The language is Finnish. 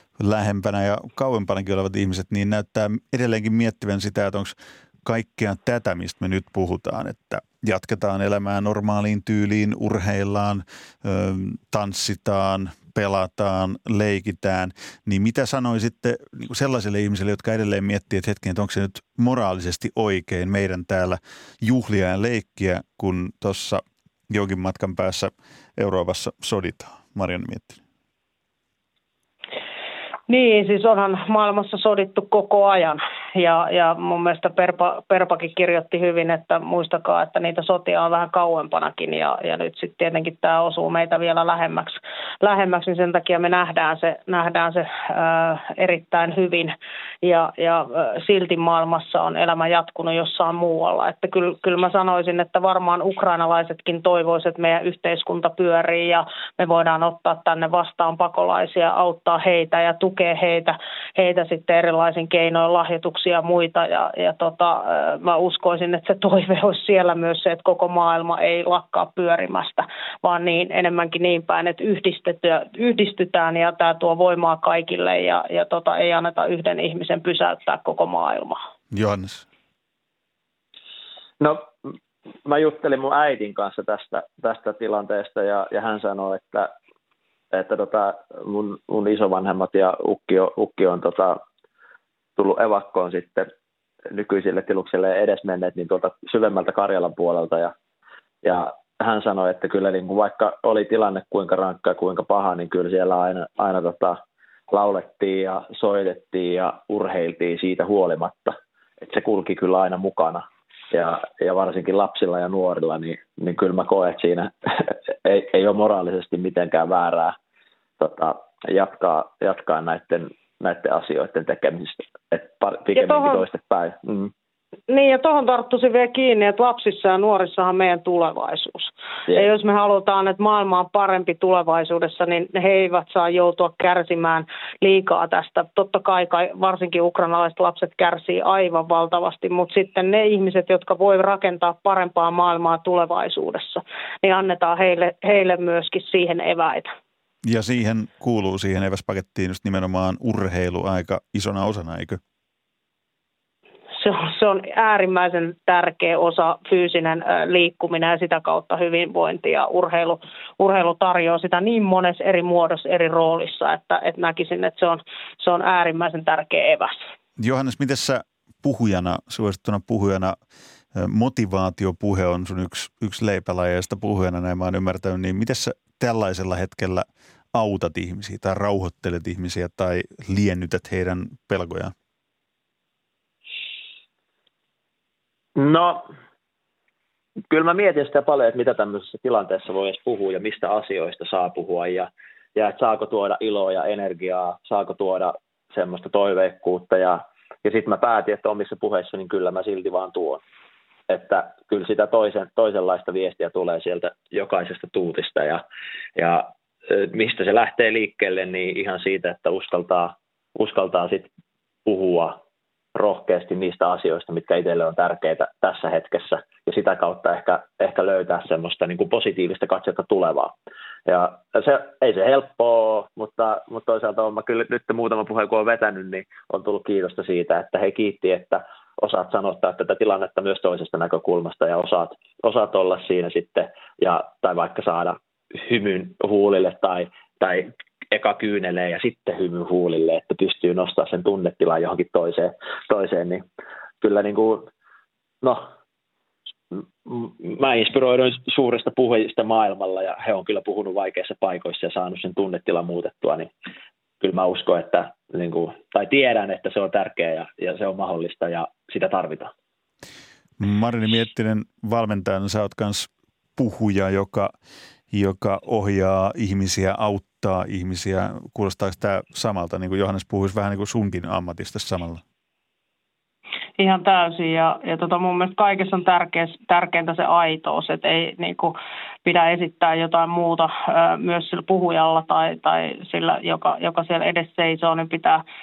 lähempänä ja kauempanakin olevat ihmiset, niin näyttää edelleenkin miettivän sitä, että onko kaikkea tätä, mistä me nyt puhutaan, että jatketaan elämää normaaliin tyyliin, urheillaan, tanssitaan, pelataan, leikitään, niin mitä sanoisitte niin sellaisille ihmisille, jotka edelleen miettii, että hetken, että onko se nyt moraalisesti oikein meidän täällä juhlia ja leikkiä, kun tuossa jonkin matkan päässä Euroopassa soditaan? Marianne Miettinen. Niin, siis onhan maailmassa sodittu koko ajan ja, ja mun mielestä Perpa, Perpakin kirjoitti hyvin, että muistakaa, että niitä sotia on vähän kauempanakin ja, ja nyt sitten tietenkin tämä osuu meitä vielä lähemmäksi, lähemmäksi niin sen takia me nähdään se, nähdään se ää, erittäin hyvin ja, ja ää, silti maailmassa on elämä jatkunut jossain muualla. Että kyllä, kyllä mä sanoisin, että varmaan ukrainalaisetkin toivoisivat, että meidän yhteiskunta pyörii ja me voidaan ottaa tänne vastaan pakolaisia, auttaa heitä ja tukea heitä, heitä sitten erilaisin keinoin lahjoituksia ja muita. Ja, ja tota, mä uskoisin, että se toive olisi siellä myös se, että koko maailma ei lakkaa pyörimästä, vaan niin enemmänkin niin päin, että yhdistytään ja tämä tuo voimaa kaikille ja, ja tota, ei anneta yhden ihmisen pysäyttää koko maailmaa. Johannes. No mä juttelin mun äidin kanssa tästä, tästä tilanteesta ja, ja hän sanoi, että, että tota, mun, mun isovanhemmat ja ukki on, ukki on tota, tullut evakkoon sitten nykyisille tiluksille edesmenneet niin tuolta syvemmältä Karjalan puolelta ja, ja hän sanoi, että kyllä niin kuin vaikka oli tilanne kuinka rankka ja kuinka paha, niin kyllä siellä aina, aina tota, laulettiin ja soitettiin ja urheiltiin siitä huolimatta. Että se kulki kyllä aina mukana. Ja, ja varsinkin lapsilla ja nuorilla, niin, niin kyllä mä koen, että siinä ei, ei ole moraalisesti mitenkään väärää tota, jatkaa, jatkaa näiden näiden asioiden tekemisestä, että pikemminkin tohon, toistepäin. Mm. Niin, ja tuohon tarttuisin vielä kiinni, että lapsissa ja nuorissahan meidän tulevaisuus. Yeah. Ja jos me halutaan, että maailma on parempi tulevaisuudessa, niin he eivät saa joutua kärsimään liikaa tästä. Totta kai varsinkin ukrainalaiset lapset kärsii aivan valtavasti, mutta sitten ne ihmiset, jotka voi rakentaa parempaa maailmaa tulevaisuudessa, niin annetaan heille, heille myöskin siihen eväitä. Ja siihen kuuluu siihen eväspakettiin just nimenomaan urheilu aika isona osana, eikö? Se on, se on äärimmäisen tärkeä osa fyysinen liikkuminen ja sitä kautta hyvinvointi ja urheilu, urheilu tarjoaa sitä niin monessa eri muodossa, eri roolissa, että, että näkisin, että se on, se on äärimmäisen tärkeä eväs. Johannes, miten sä puhujana, suosittuna puhujana, motivaatiopuhe on sun yksi, yksi leipälajeista puhujana, näin mä oon ymmärtänyt, niin miten sä tällaisella hetkellä autat ihmisiä tai rauhoittelet ihmisiä tai liennytät heidän pelkojaan? No, kyllä mä mietin sitä paljon, että mitä tämmöisessä tilanteessa voi edes puhua ja mistä asioista saa puhua ja, ja että saako tuoda iloa ja energiaa, saako tuoda semmoista toiveikkuutta ja, ja sitten mä päätin, että omissa puheissa niin kyllä mä silti vaan tuon että kyllä sitä toisen, toisenlaista viestiä tulee sieltä jokaisesta tuutista ja, ja mistä se lähtee liikkeelle, niin ihan siitä, että uskaltaa, uskaltaa sit puhua rohkeasti niistä asioista, mitkä itselle on tärkeitä tässä hetkessä ja sitä kautta ehkä, ehkä löytää semmoista niin kuin positiivista katsetta tulevaa. Ja se, ei se helppoa, mutta, mutta toisaalta on mä kyllä nyt muutama puhe, kun olen vetänyt, niin on tullut kiitosta siitä, että he kiitti, että osaat sanottaa tätä tilannetta myös toisesta näkökulmasta ja osaat, osaat olla siinä sitten ja, tai vaikka saada hymyn huulille tai, tai eka kyynelee ja sitten hymy huulille, että pystyy nostamaan sen tunnetilan johonkin toiseen, toiseen niin kyllä niin kuin, no, mä inspiroidun suurista puhujista maailmalla ja he on kyllä puhunut vaikeissa paikoissa ja saanut sen tunnetilan muutettua, niin kyllä mä uskon, että, niin kuin, tai tiedän, että se on tärkeää ja, ja se on mahdollista ja sitä tarvitaan. Marini Miettinen valmentajana, sä oot myös puhuja, joka, joka ohjaa ihmisiä, auttaa ihmisiä. Kuulostaako tämä samalta, niin kuin Johannes puhuisi vähän niin kuin sunkin ammatista samalla? ihan täysin. Ja, ja tota, mun mielestä kaikessa on tärkeä, tärkeintä se aitous, että ei niin kuin, pidä esittää jotain muuta myös sillä puhujalla tai, tai sillä, joka, joka siellä edes seisoo, niin pitää